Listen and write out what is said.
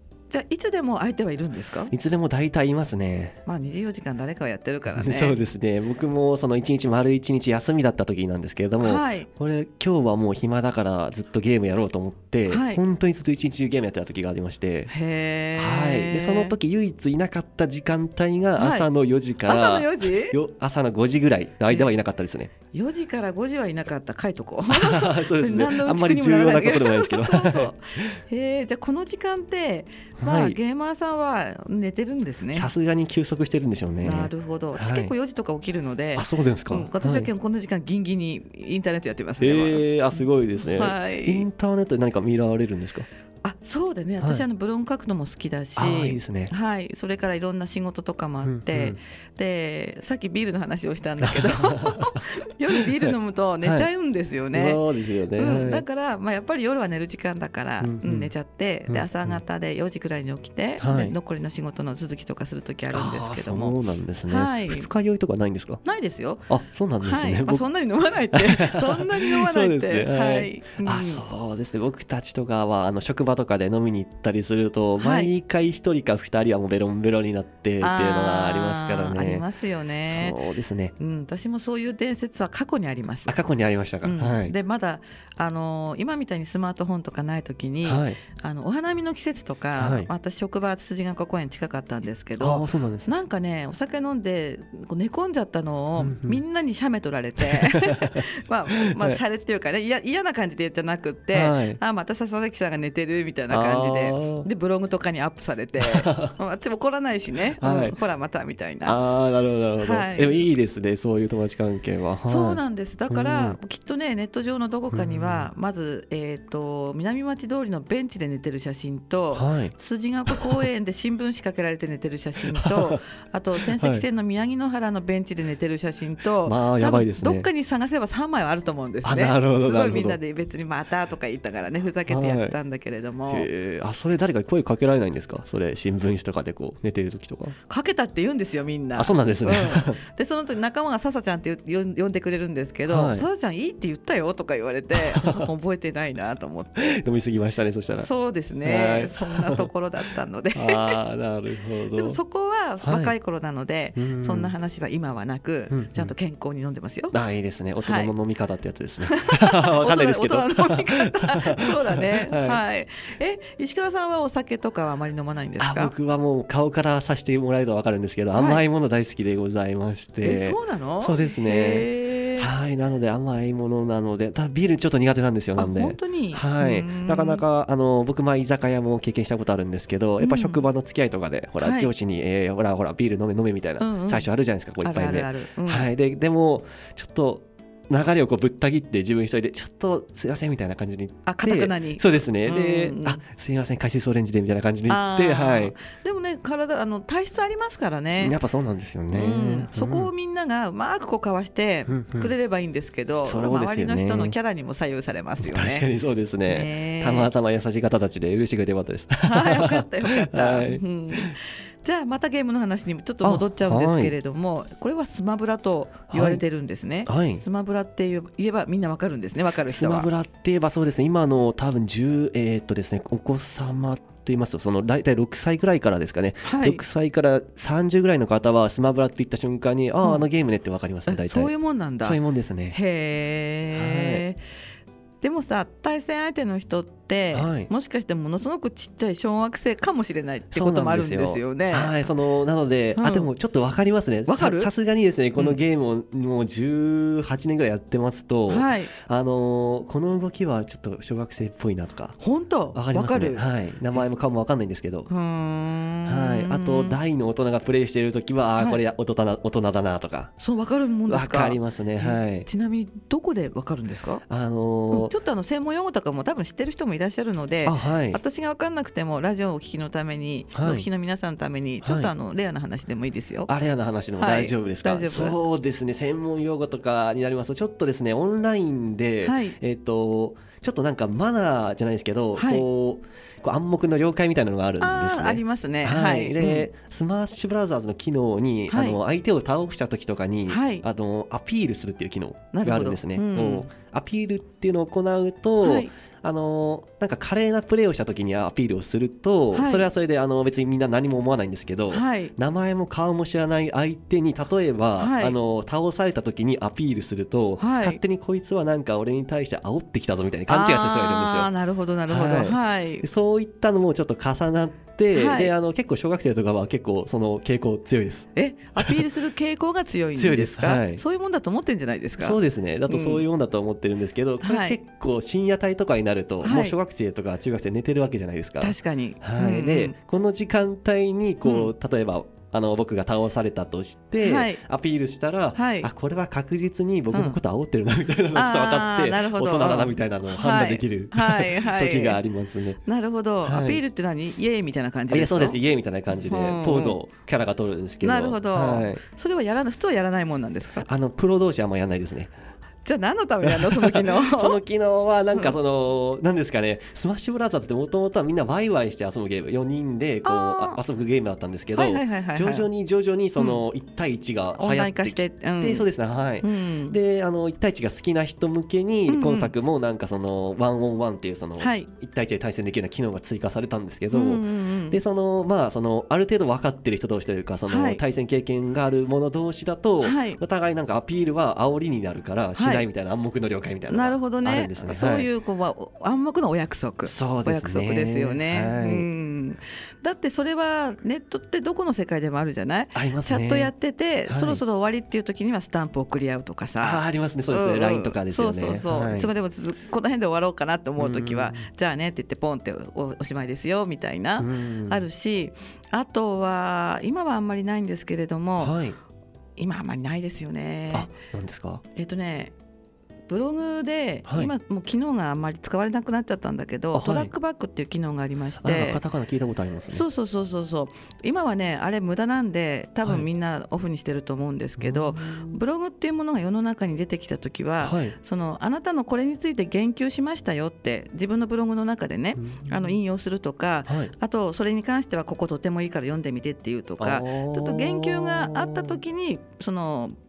じゃあいつでも相手はいるんですかいつでも大体いますね。まあ24時間誰かはやってるからね そうですね僕もその一日丸一日休みだった時なんですけれども、はいこれ今日はもう暇だからずっとゲームやろうと思って、はい本当にずっと一日中ゲームやってた時がありまして、へはい、え、でその時唯一いなかった時間帯はがい朝の4時から、朝の4時よ朝の5時ぐらいの間はいなかったですね。 4時から5時はいなかった書いとこそうですね。何のあうんちまくりにも重ならな要ないけことどでもないで すけど。そう そうえー、じゃあこの時間って、まあはいゲーマーさんは寝てるんですねさすがに休息してるんでしょうね。なるほど、はい私結構4時とか起きるのであ、そうですか。うん私ははい今日この時間ギンギンにインターネットやってますね、えー、あすごいですね。はいインターネットで何か見られるんですか。あそうでねはい私あのブログ書くのも好きだし、あーいいですね。はい、それからいろんな仕事とかもあって、うんうんでさっきビールの話をしたんだ けど夜ビール飲むと寝ちゃうんですよね。そうですよね。うん、はだいから、まあ、やっぱり夜は寝る時間だから、うんうんうん寝ちゃってうんうでん朝方で4時くらいに起きて、はいで残りの仕事の続きとかする時あるんですけどあーそもうなんですね。はい二日酔いとかないんですか。ないですよ。あ、そうなんですはい、ね。まあ、僕そんなに飲まない って、そんなに飲まないっそうでて、すねははいい、うんあそうですね僕たちとかはあの職場とかで飲みに行ったりすると、はい毎回1人か2人はもうベロンベロンになってっていうのがありますからね。あーありますよね。そうですねうん、私もそういう伝説は過去にありますあ。過去にありましたか、うんはい、でまだ、あのー今みたいにスマートフォンとかない時に、はい、あのお花見の季節とか、はい私職場辻ヶ丘公園近かったんですけあどあそうなんですねなんかねお酒飲んでこう寝込んじゃったのをうんうんみんなにシャメ取られ てまあまあはいシャレっていうかねいや嫌な感じでじゃなくって、はいあまた笹崎さんが寝てるみたいな感じあで。ーでブログとかにアップされ てまああっちも怒らないしね、はいうんほらまたみたいなあーなるほどなるほど、はいでもいいですねそういう友達関係は、はい、そうなんですだから、うきっとねネット上のどこかには、まず、えー、と南町通りのベンチで寝てる写真と、はい辻ヶ丘公園で新聞紙かけられて寝てる写真 とあと仙石線の宮城野原のベンチで寝てる写真と、まあやばいです多分どっねかに探せば3枚はあると思うんですねあなるほどすなるごほいどみんなで別に「また」とか言ったからねふざけてやってたんだけれども、へーあそれ誰か声かけられないんですかそれ新聞紙とかでこう寝てる時とかかけたって言うんですよみんな。あそうなんですね、うんでその時仲間が「笹ちゃん」ってよ呼んでくれるんですけど「はい笹、ちゃんいいって言ったよ」とか言われ てその子覚えてないなと思って飲みすぎましたねそしたらそうですはねいそんなところだったのでああなるほどでもそこははい若い頃なので、うんそんな話は今はなく、うんちゃんと健康に飲んでますよ。あーいいですね大人の飲み方ってやつです ね、わ大かんな人いですけど大人の飲み 方そうだね、ははいいえ石川さんはお酒とかはあまり飲まないんですあか僕はもう顔からさせてもらえるとわかるんですけど、はい甘いもの大好きでございましえてそうなのそうですねへーはいなので甘いものなのでただビールちょっと苦手なんですよあなんで本当にはい、なかなかあの僕、まあ、居酒屋も経験したことあるんですけどやっぱ職場の付き合いとかで、ほはらい上司に、えーほらほらビール飲め飲めみたいな、うんうん最初あるじゃないですかこう一いっぱい杯あ目るあるある、うんはい、ででもちょっと流れをこうぶった切って自分一人でちょっとすいませんみたいな感じに行ってあかたくなにそうですねで、うんあすいません海水オレンジでみたいな感じで行あっーてはいでもね体あの体質ありますからねやっぱそうなんですよね、うん、そこを見みんながうまくこうかわしてくれればいいんですけど、うんそうですよね周りの人のキャラにも左右されますよね。確かにそうですねねえたま たま優しい方たちで嬉しくてよかったですはいよかったよかった、はいうんじゃあまたゲームの話にちょっと戻っちゃうんですけれども、これはスマブラと言われてるんですね、はいスマブラって言えばみんなわかるんですねわかるス人はマブラって言えばそうですね今の多分10えーっとですねお子様と言いますとその大体6歳ぐらいからですかね、はい6歳から30ぐらいの方はスマブラって言った瞬間に、あうんああのゲームねってわかりますねえ大体そういうもんなんだそういうもんですねへえ、でもさ対戦相手の人って、はいもしかしてものすごくちっちゃい小惑星かもしれないってこともあるんですよね。はい、そのなので、うんあでもちょっとわかりますね。わかるささすがにですね、このゲームをもう18年ぐらいやってますと、はいあのーこの動きはちょっと小学生っぽいなとか。本当わかりますね。はい、名前も顔もわかんないんですけど。うーんはい、あと大の大人がプレイしている時は、あはーいこれ大人な大人だなとか。そうわかるもんでわすか。かりますね。はえい。ちなみにどこでわかるんですか。あうんのちーょっとあの専門用語とかも多分知ってる人もいらっしゃるのであ、。はい。私が分かんなくてもラジオをお聞きのために、はいお聞きの皆さんのためにちょっとあの、レアな話でもいいですよ。あれやの話でもはい大丈夫ですか、大丈夫そうですね専門用語とかになりますとちょっとですねオンラインで、はいえっ、とちょっとなんかマナーじゃないですけど、はいこうこう暗黙の了解みたいなのがあるんですあね。ーありますね。はいはい。で、スマッシュブラザーズの機能に、はいあの相手を倒した時とかに、はいあのアピールするっていう機能なるほどがあるんですね。うんこうアピールっていうのを行うと、はいあのなんか華麗なプレーをした時にアピールをすると、はいそれはそれであの別にみんな何も思わないんですけど、はい。名前も顔も知らない相手に例えば、はいあの倒された時にアピールすると、はい勝手にこいつはなんか俺に対して煽ってきたぞみたいな勘違いする人がいあるーんでなるほどなるほど。はいはいすよ。そういったのもちょっと重なって、はいであの結構小学生とかは結構その傾向強いです。えアピールする傾向が強いん強いでですすかはいそういうもんだと思ってんじゃないですかそうですねだとそういうもんだと思ってるんですけど、こはれい結構深夜帯とかになると、はいもう小学生とか中学生寝てるわけじゃないですか。確かに、はいうんでこの時間帯にこう、例えばあの僕が倒されたとして、はいアピールしたら、はいあこれは確実に僕のこと煽ってるなみたいなのがちょっと分かって、あーなるほど大人だなみたいなのを判断できる、はいはいはい時がありますね。なるほど、はアいピールって何イエーイみたいな感じいでやすかそうです家みたいな感じでうポんうんーズをキャラが取るんですけど、なるほどはい、それはやらな普通はやらないもんなんですかあのプロ同士はあんまやんないですね。じゃあ何のためにや るの その機能その機能はなんかその、なんですかねスマッシュブラザーズってもともとはみんなワイワイして遊ぶゲーム4人でこうあーあ遊ぶゲームだったんですけど、はいはいはいはいはい徐々に徐々にその1対1がオン流ライ行っン化てしきて、て、うんそうですねはい。うんであの1対1が好きな人向けうんうにん今作もなんかそのワンオンワンっていうそのは1い対1で対戦できるような機能が追加されたんですけど、うんうんうんでそのまあそのある程度分かってる人同士というかそはのい対戦経験がある者同士だと、はいお互いなんかアピールは煽りになるからいしないみたいな暗黙の了解みたいななるのほどがあるねんですね。そういううこう、はお暗黙のお約束そうおです約ね束ですよね、はいうん、だってそれはネットってどこの世界でもあるじゃないありますチャね。ットやってて、はいそろそろ終わりっていう時にはスタンプ送り合うとかあーさ。ありますねそうですね、んん LINE とかですよね。そうそうそう、、はいいつまでも続くこの辺で終わろうかなと思う時は、じゃあねって言ってポンっておおしまいですよみたいな、うんあるしあとは今はあんまりないんですけれども、はい。今あんまりないですよね。あなんですか。えっとねブログで、はい今もう機能があんまり使われなくなっちゃったんだけど、あはいトラックバックっていう機能がありましあなんかてカ。タカナ聞いたことありますね。そううそうそうそうそう今はねあれ無駄なんで多は分いみんなオフにしてると思うんですけど、んブログっていうものが世の中に出てきた時は、はい。そのあなたのこれについて言及しましたよって自分のブログの中でね、あの引用するとか、はい。あとそれに関してはこことてもいいから読んでみてっていうとかあちーょっと言及があった時にその